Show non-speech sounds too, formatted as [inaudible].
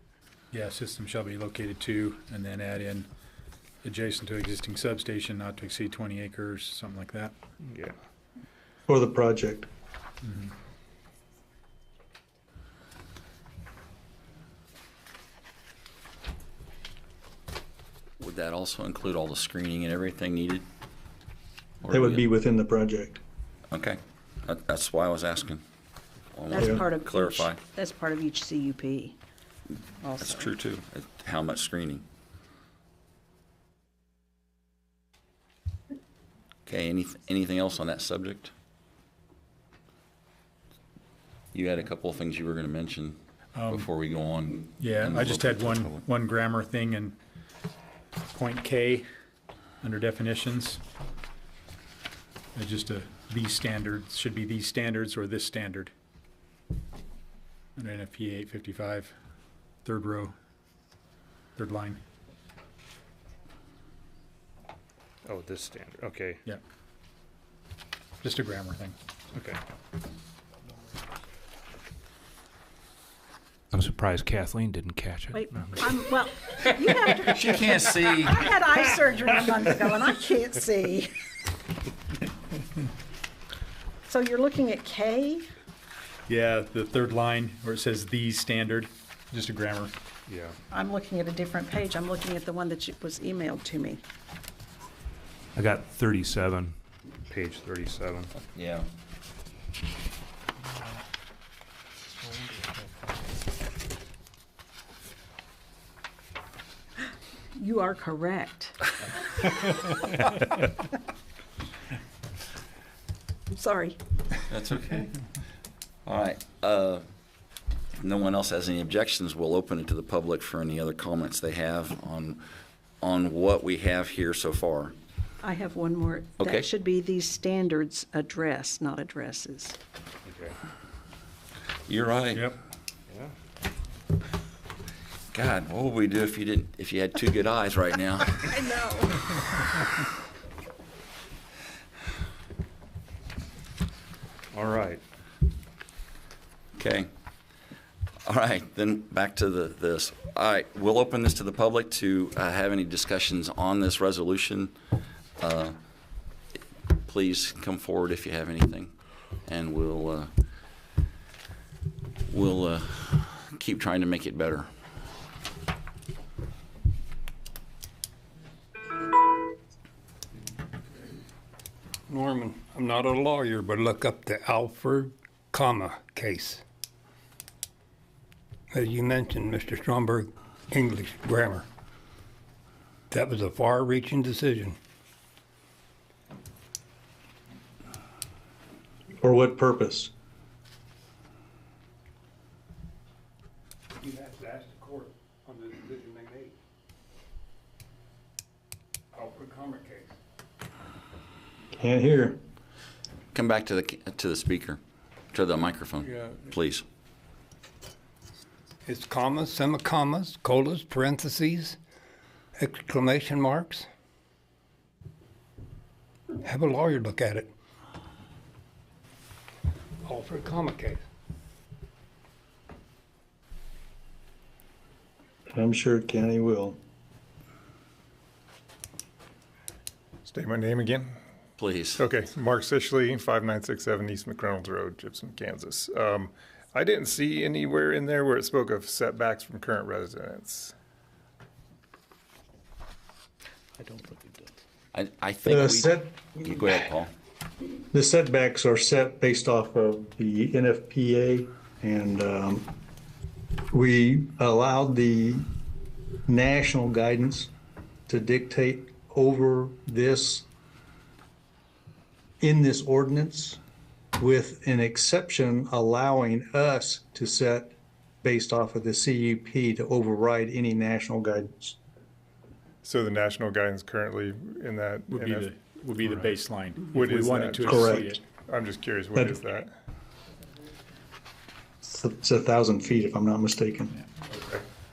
Yeah, system shall be located to, and then add in adjacent to existing substation, not to exceed twenty acres, something like that. Yeah. for the project. Would that also include all the screening and everything needed? Or That do would we- be within the project. Okay, That- that's why I was asking. I wanted That's to part of. each- Clarify, That's part of each CUP also. that's true too, It- how much screening. Okay, any, anything else on that subject? You had a couple of things you were gonna mention before we go on. Um, Yeah, And I just had we'll- one, one grammar thing in point K, under definitions. Uh, Just a, these standards, should be these standards or this standard. Under NFPA eight fifty-five, third row, third line, Oh, this standard. Okay. yeah. Just a grammar thing. Okay. I'm surprised Kathleen didn't catch it. Wait, I'm, well, you have [laughs] to, She can't see. I had eye surgery a month ago and I can't see. So you're looking at K? Yeah, the third line where it says the standard, just a grammar. Yeah. I'm looking at a different page. I'm looking at the one that you- was emailed to me. I got 37. Page thirty-seven. Yeah. You are correct. [laughs] Sorry. That's okay. All right. uh, If no one else has any objections, we'll open it to the public for any other comments they have on, on what we have here so far. I have one more. Okay. That should be these standards address, not addresses. Okay. You're right. Yep. Yeah. God, what would we do if you didn't, if you had two good eyes right [laughs] now? I know. All right. Okay. All right, then back to the, this. All right, we'll open this to the public to uh, have any discussions on this resolution. Uh, Please come forward if you have anything, and we'll, uh, we'll uh, keep trying to make it better. Norman, I'm not a lawyer, but look up the Alfred, comma, case. As you mentioned, Mr. Stromberg, English grammar. That was a far-reaching decision. For what purpose? You have to ask the court on the decision they made. Alfred, comma, case. Can't hear. Come back to the, ca- to the speaker, to the Yeah. microphone, please. It's commas, semicolons, colas, parentheses, exclamation marks. Have a lawyer look at it. All for a comma case. I'm sure Kenny will. State my name again. Please. Okay, Mark Sishley, 5967 East McReynolds Road, Gibson, Kansas. Um, I didn't see anywhere in there where it spoke of setbacks from current residents. I, I The think set, we, go ahead, Paul. the setbacks are set based off of the NFPA and, um, we allowed the national guidance to dictate over this in this ordinance with an exception allowing us to set based off of the CUP to override any national guidance. So the national guidance currently in that. Would be NF the, would be the baseline. What If is We wanted that? to Correct. exceed it. I'm just curious, what But- is that? It's a- It's a thousand feet, if I'm not mistaken.